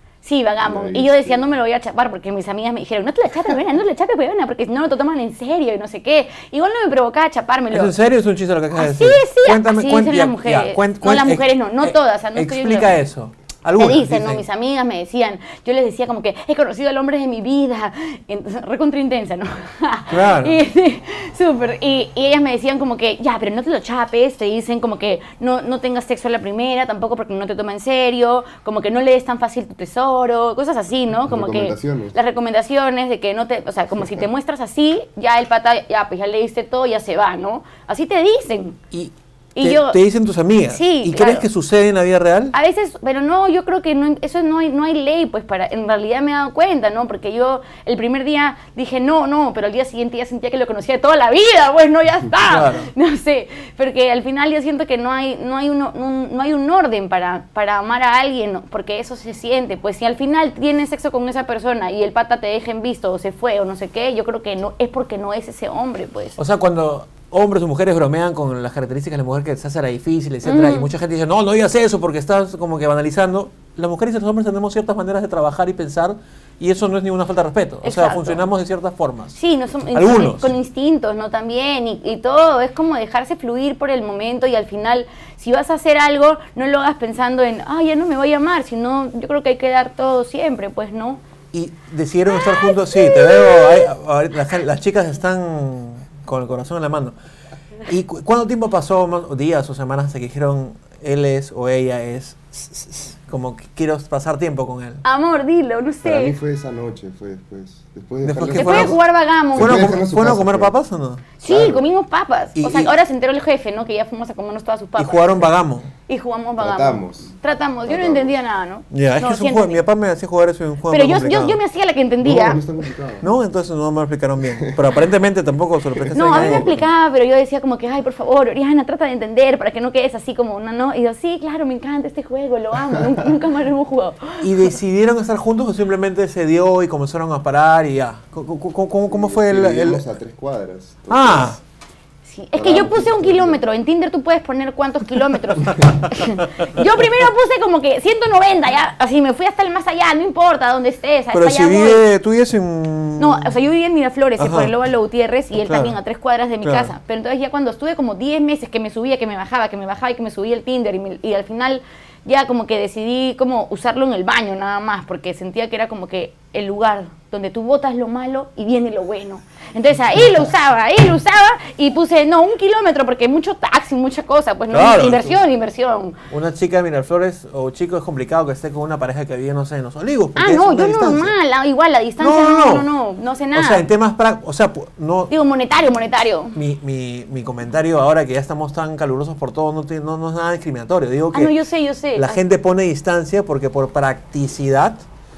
Sí, vagamos. Ahí, Y yo decía, sí. no me lo voy a chapar porque mis amigas me dijeron, no te la chapes, Verena, no te la chapes, Verena, porque no te toman en serio y no sé qué. Igual no me provocaba ¿Es chapármelo. en serio o es un chiste lo que acabas de Así decir? es, sí, así cuen- dicen ya, las mujeres. ya, cuen- No, cuen- las mujeres no, no ex- eh, todas, o sea, no estoy Explica yo. eso. Me Algunas dicen, no, mis amigas me decían, yo les decía como que he conocido al hombre de mi vida, entonces, recontra intensa, ¿no? Claro. Y, sí, súper. Y, y ellas me decían como que, ya, pero no te lo chapes, te dicen como que no, no tengas sexo a la primera, tampoco porque no te toma en serio, como que no le des tan fácil tu tesoro, cosas así, ¿no? Como Recomendaciones. que las recomendaciones de que no te, o sea, como si te muestras así, ya el pata, ya, pues ya le diste todo, ya se va, ¿no? Así te dicen. Y, Y te, yo- te dicen tus amigas. Sí, ¿Y crees claro. que sucede en la vida real? A veces, pero no, yo creo que no, eso no hay, no hay ley, pues para, en realidad me he dado cuenta, ¿no? Porque yo el primer día dije no, no, pero al día siguiente ya sentía que lo conocía de toda la vida, pues no, ya está. Claro. No sé, porque al final yo siento que no hay, no hay, uno- un, no hay un orden para, para amar a alguien, ¿no? porque eso se siente. Pues si al final tienes sexo con esa persona y el pata te deja en visto o se fue o no sé qué, yo creo que no es porque no es ese hombre, pues. O sea, cuando hombres o mujeres bromean con las características de la mujer que se hace la difícil, etcétera, Mm. y mucha gente dice, no, no digas eso porque estás como que banalizando. Las mujeres y los hombres tenemos ciertas maneras de trabajar y pensar, y eso no es ninguna falta de respeto. O sea, Exacto. funcionamos de ciertas formas. Sí, no son, Algunos. con instintos, ¿no? También, y, y todo, es como dejarse fluir por el momento y al final, si vas a hacer algo, no lo hagas pensando en, ah, ya no me voy a amar, sino yo creo que hay que dar todo siempre, pues, ¿no? Y decidieron estar juntos, sí, te veo, ahí, ahorita las, gen- las chicas están con el corazón en la mano. ¿Y cu- cuánto tiempo pasó, más- o días o semanas, hasta que dijeron, él es o ella es, como que quiero pasar tiempo con él? Amor, dilo, no Para mí sé. fue esa noche, fue después. Después de Después dejarle- que Después de fueron- jugar vagamos. ¿Fueron, a Fue com- Pues en su fueron a casa, comer creo. papas o no? sí, claro. comimos papas. Y- o sea, y- ahora se enteró el jefe, ¿no? Que ya fuimos a comernos todas sus papas. Y jugaron vagamo. Y jugamos vagamos. Tratamos. Tratamos. Yo no Tratamos. entendía nada, ¿no? Ya, es No, que es sí un juego. Mi entendí. papá me hacía jugar eso en un juego. Pero muy yo, yo, complicado. yo me hacía la No, que entendía. no es tan complicado. No, entonces no me lo explicaron bien. Pero aparentemente tampoco se lo explicaste No, bien a mí me nadie. explicaba, pero yo decía como que, ay, por favor, Oriana, trata de entender para que no quedes así como una no. Y yo, sí, claro, me encanta este juego, lo amo, nunca, nunca más lo hemos jugado. ¿Y decidieron estar juntos o simplemente se dio y comenzaron a parar y ya? ¿Cómo, cómo- cómo- cómo fue el...? el- Vivíamos a tres cuadras. Ah, Sí, Es que yo puse un kilómetro, en Tinder tú puedes poner cuántos kilómetros. yo primero puse como que 190, ya, así me fui hasta el más allá, no importa dónde estés, hasta pero allá si voy. vive, tú vives en... No, o sea, yo vivía en Miraflores, Ajá. por el Óvalo Gutiérrez, y él Claro. también a tres cuadras de mi Claro. casa. Pero entonces ya cuando estuve como 10 meses que me subía, que me bajaba, que me bajaba y que me subía el Tinder, y, me- y al final ya como que decidí como usarlo en el baño nada más, porque sentía que era como que el lugar donde tú botas lo malo y viene lo bueno. Entonces ahí lo usaba, ahí lo usaba y puse, no, un kilómetro, porque mucho taxi, mucha cosa, pues no, Claro. inversión, inversión. Una chica de Miraflores o chico es complicado que esté con una pareja que vive, no sé, en los olivos. Ah, porque es no, una yo distancia. normal, ah, igual la distancia, No, no, no, no. no, no, no, sé nada. O sea, en temas práct- o sea, pu- no, Digo, monetario, monetario. mi, mi, mi comentario ahora que ya estamos tan calurosos por todo no, tiene- no, no es nada discriminatorio. Digo Ah, que no, yo sé, yo sé. la Ah, gente pone distancia porque por practicidad